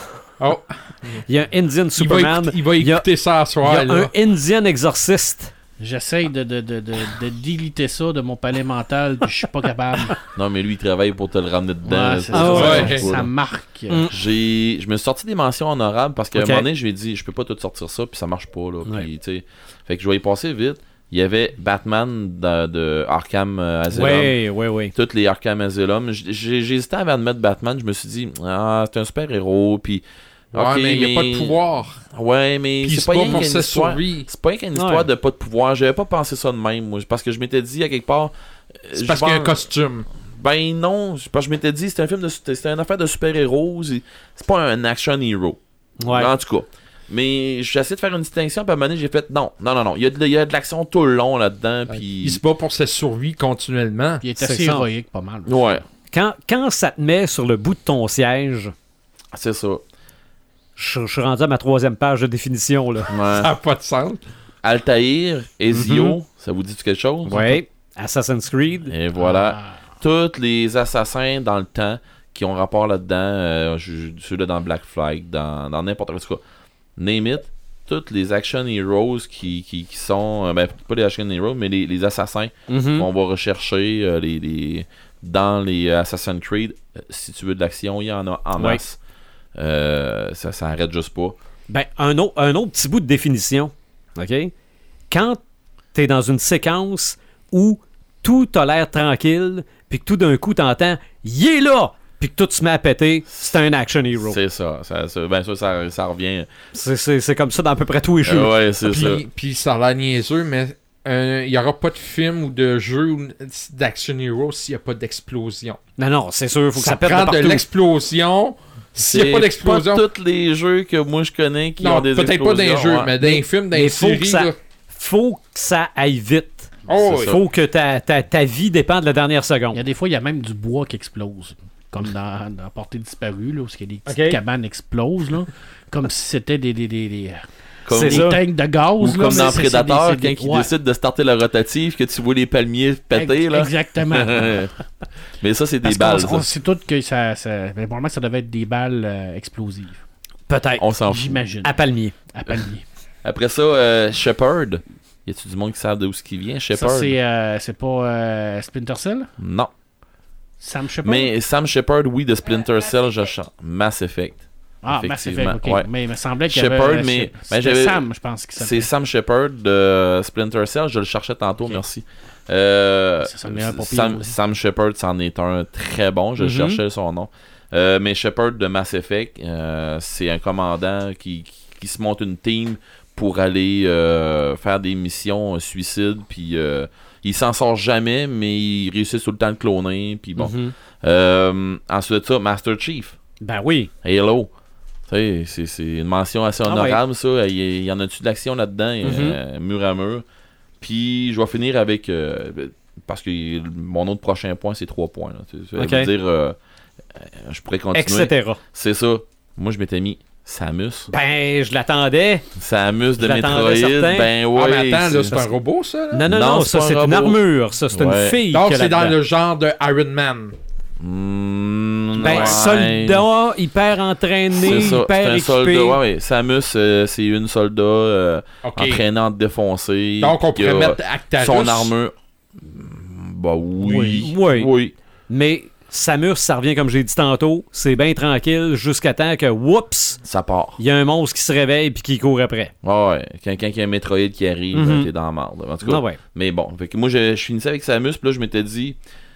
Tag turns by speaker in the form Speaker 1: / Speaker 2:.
Speaker 1: oh,
Speaker 2: Il y a un Indian
Speaker 1: il va,
Speaker 2: Superman.
Speaker 1: écouter, il va
Speaker 2: y a-
Speaker 1: écouter ça à
Speaker 2: il y
Speaker 1: soir.
Speaker 2: a
Speaker 1: là.
Speaker 2: un Indian Exorciste.
Speaker 3: J'essaye de, de, de, de, de déliter ça de mon palais mental, puis je suis pas capable.
Speaker 4: Non, mais lui, il travaille pour te le ramener dedans.
Speaker 3: Ouais,
Speaker 4: là,
Speaker 3: c'est
Speaker 4: c'est
Speaker 3: ça,
Speaker 2: Ah
Speaker 1: ouais.
Speaker 3: ça, ça marque.
Speaker 2: Mm.
Speaker 4: J'ai, je me suis sorti des mentions honorables parce qu'à
Speaker 2: Ok.
Speaker 4: un moment donné, je lui ai dit, je peux pas tout sortir ça, puis ça marche pas là. Puis,
Speaker 2: Ouais.
Speaker 4: tu sais, fait que je vais y passer vite. Il y avait Batman de, de Arkham euh, Asylum.
Speaker 2: Oui, oui, oui.
Speaker 4: Toutes les Arkham Asylum. J- J'ai j'ai hésité avant de mettre Batman. Je me suis dit, ah, c'est un super héros. Puis,
Speaker 1: Ouais,
Speaker 4: ok,
Speaker 1: mais il n'y a pas de pouvoir.
Speaker 4: Ouais, mais
Speaker 1: Puis
Speaker 4: c'est
Speaker 1: c'est pas,
Speaker 4: rien
Speaker 1: pour
Speaker 4: qu'une
Speaker 1: sa
Speaker 4: histoire.
Speaker 1: survie.
Speaker 4: C'est pas qu'une histoire
Speaker 2: Ouais.
Speaker 4: de pas de pouvoir. J'avais pas pensé ça de même, moi. Parce que je m'étais dit à quelque part. euh,
Speaker 1: C'est
Speaker 4: je
Speaker 1: parce qu'il y a un
Speaker 4: pense-
Speaker 1: costume.
Speaker 4: Ben non. c'est Parce que je m'étais dit, c'est un film de. C'était une affaire de super-héros. c'est- C'est pas un action hero.
Speaker 2: Ouais.
Speaker 4: En tout cas. Mais j'ai essayé de faire une distinction, puis à un moment donné, j'ai fait non, non, non, non. Il y a de, il y a de l'action tout le long là-dedans, puis.
Speaker 1: Il se bat pour sa survie continuellement.
Speaker 3: Il est
Speaker 2: C'est
Speaker 3: assez
Speaker 2: ça.
Speaker 3: héroïque, pas mal.
Speaker 4: Ouais,
Speaker 2: Quand, quand ça te met sur le bout de ton siège,
Speaker 4: c'est ça.
Speaker 2: je, je suis rendu à ma troisième page de définition. Là.
Speaker 4: Ouais.
Speaker 1: Ça Mhm. n'a pas de sens.
Speaker 4: Altaïr, Ezio, ça vous dit quelque chose?
Speaker 2: Oui. Assassin's Creed.
Speaker 4: Et voilà.
Speaker 2: Ah.
Speaker 4: tous les assassins dans le temps qui ont rapport là-dedans, euh, je- je- ceux-là dans Black Flag, dans dans n'importe quoi. Name it, toutes les action heroes qui, qui, qui sont, euh, ben, pas les action heroes, mais les, les assassins
Speaker 2: Mhm.
Speaker 4: qu'on va rechercher euh, les, les- dans les Assassin's Creed. euh, si tu veux de l'action, il y en a en
Speaker 2: Ouais.
Speaker 4: masse. Euh, ça s'arrête juste pas.
Speaker 2: Ben, un, au- un autre petit bout de définition. OK? Quand tu es dans une séquence où tout a l'air tranquille, puis que tout d'un coup, tu entends Il est là! Puis que tout se met à péter, c'est un action hero.
Speaker 4: C'est ça. ça, ça- ben ça, ça, ça revient.
Speaker 2: C'est- C'est c'est comme ça dans à peu près tous les jeux.
Speaker 4: Euh, ouais, c'est ça.
Speaker 1: Puis, puis ça a l'air niaiseux, mais euh, il n'y aura pas de film ou de jeu ou d'action hero s'il n'y a pas d'explosion.
Speaker 2: Non, non, c'est sûr, faut que ça,
Speaker 1: ça
Speaker 2: pète de
Speaker 1: prend de,
Speaker 2: partout.
Speaker 1: l'explosion. S'il n'y a pas
Speaker 4: C'est pas
Speaker 1: d'explosion,
Speaker 4: tous les jeux que moi je connais qui ont
Speaker 1: non,
Speaker 4: des
Speaker 1: peut-être pas d'un
Speaker 4: explosions,
Speaker 1: jeu,
Speaker 4: ouais.
Speaker 1: mais d'un film,
Speaker 2: mais
Speaker 1: d'un
Speaker 2: faut que
Speaker 1: série.
Speaker 2: ça-
Speaker 1: là.
Speaker 2: faut que ça aille vite.
Speaker 1: Oh,
Speaker 4: C'est
Speaker 1: oui.
Speaker 4: ça.
Speaker 2: Faut que ta, ta, ta vie dépende de la dernière
Speaker 3: Il
Speaker 2: seconde.
Speaker 3: y a des fois, il y a même du bois qui explose. Comme dans, dans Portée disparue, là, où il y a des petites
Speaker 2: Ok.
Speaker 3: cabanes explosent, là, comme si c'était des, des, des, des,
Speaker 4: Comme-
Speaker 2: C'est
Speaker 3: des
Speaker 2: ça.
Speaker 3: tanks de gaz.
Speaker 4: Ou
Speaker 3: là,
Speaker 4: comme
Speaker 3: mais
Speaker 4: dans
Speaker 3: c'est- c'est des-
Speaker 4: Predator,
Speaker 3: c'est des-
Speaker 4: quand il
Speaker 3: ouais.
Speaker 4: décide de starter la rotative, que tu vois les palmiers péter,
Speaker 3: Ex-
Speaker 4: là.
Speaker 3: Exactement.
Speaker 4: Mais ça, c'est des
Speaker 3: Parce
Speaker 4: balles.
Speaker 3: qu'on- on
Speaker 4: ça.
Speaker 3: sait tout que ça. ça ben, probablement que ça devait être des balles euh, explosives.
Speaker 2: Peut-être.
Speaker 4: On s'en fout.
Speaker 3: J'imagine.
Speaker 2: À
Speaker 3: À,
Speaker 2: palmier.
Speaker 3: palier.
Speaker 4: Après ça, euh, Shepard. Y a-tu du monde qui savent d'où ce qui vient,
Speaker 3: Ça,
Speaker 4: Shepard?
Speaker 3: c'est euh, c'est pas euh, Splinter Cell
Speaker 4: Non.
Speaker 3: Sam Shepard
Speaker 4: Mais Sam Shepard, oui, de Splinter Cell, je chante. Mass Effect.
Speaker 3: Ah, Mass Effect,
Speaker 4: effectivement,
Speaker 3: ok.
Speaker 4: ouais.
Speaker 3: Mais il me semblait qu'il y avait.
Speaker 4: Shepard,
Speaker 3: euh,
Speaker 4: mais-
Speaker 3: c'est-
Speaker 4: ben,
Speaker 3: c'était
Speaker 4: j'avais-
Speaker 3: Sam, je pense. qui
Speaker 4: C'est
Speaker 3: s'appelait.
Speaker 4: Sam Shepard de Splinter Cell, je le cherchais tantôt,
Speaker 3: Ok.
Speaker 4: merci. Euh,
Speaker 3: Ça, ça me met un pas pire,
Speaker 4: Sam,
Speaker 3: aussi.
Speaker 4: Sam Shepard, c'en est un très bon, je
Speaker 2: Mhm.
Speaker 4: cherchais son nom. Euh, mais Shepard de Mass Effect, euh, c'est un commandant qui, qui, qui se monte une team pour aller euh, faire des missions euh, suicides. Puis euh, il s'en sort jamais, mais il réussit tout le temps de cloner. Puis bon.
Speaker 2: Mhm.
Speaker 4: Euh, ensuite de ça, Master Chief,
Speaker 2: Ben oui.
Speaker 4: Halo. Tu sais, C'est c'est une mention assez
Speaker 1: ben.
Speaker 2: Ah
Speaker 4: honorable, ça. Il y, il y en a-tu de l'action là-dedans,
Speaker 2: Mhm.
Speaker 1: Mm-hmm.
Speaker 4: euh, mur à mur. Puis je vais finir avec. euh, parce que mon autre prochain point, c'est trois points. là. Tu sais, Ça veut
Speaker 2: Ok.
Speaker 4: dire. euh, euh, je pourrais continuer.
Speaker 2: Etc.
Speaker 4: C'est ça. Moi, je m'étais mis Samus.
Speaker 2: Ben, je l'attendais.
Speaker 4: Samus de
Speaker 2: Je l'attendais
Speaker 4: Metroid.
Speaker 2: certain.
Speaker 4: Ben ouais.
Speaker 1: ah, mais attends, là,
Speaker 4: c'est-
Speaker 1: c'est un robot, ça? là?
Speaker 2: Non, non, non,
Speaker 4: Non, c'est
Speaker 2: ça,
Speaker 4: pas un
Speaker 2: c'est une
Speaker 4: robot.
Speaker 2: armure. Ça, c'est une
Speaker 4: Ouais.
Speaker 2: fille.
Speaker 1: Donc,
Speaker 2: qu'il y a
Speaker 1: c'est dans
Speaker 2: là-dedans.
Speaker 1: le genre de Iron Man.
Speaker 4: Mm,
Speaker 2: Ben,
Speaker 4: ouais.
Speaker 2: soldat, hyper entraîné,
Speaker 4: C'est ça, c'est
Speaker 2: hyper
Speaker 4: un
Speaker 2: équipé.
Speaker 4: soldat. Ouais, ouais. Samus, euh, c'est une soldat euh,
Speaker 1: OK.
Speaker 4: entraînante défoncée.
Speaker 1: Donc, on
Speaker 4: qui a
Speaker 1: pourrait mettre Actarus.
Speaker 4: Son armure. Mm, Bah oui.
Speaker 2: Oui.
Speaker 4: Oui.
Speaker 2: Mais Samus, ça revient comme j'ai dit tantôt, c'est bien tranquille jusqu'à temps que, whoops,
Speaker 4: Ça part. Ah
Speaker 2: il y a un monstre qui se réveille puis qui court après.
Speaker 4: Ouais, ouais. Quelqu'un qui a un Metroid qui arrive,
Speaker 2: Mhm.
Speaker 4: euh, t'es dans la merde. En tout cas,
Speaker 2: Ah ouais.
Speaker 4: Mais bon, fait que moi je, je finissais avec Samus, puis là je m'étais dit, tu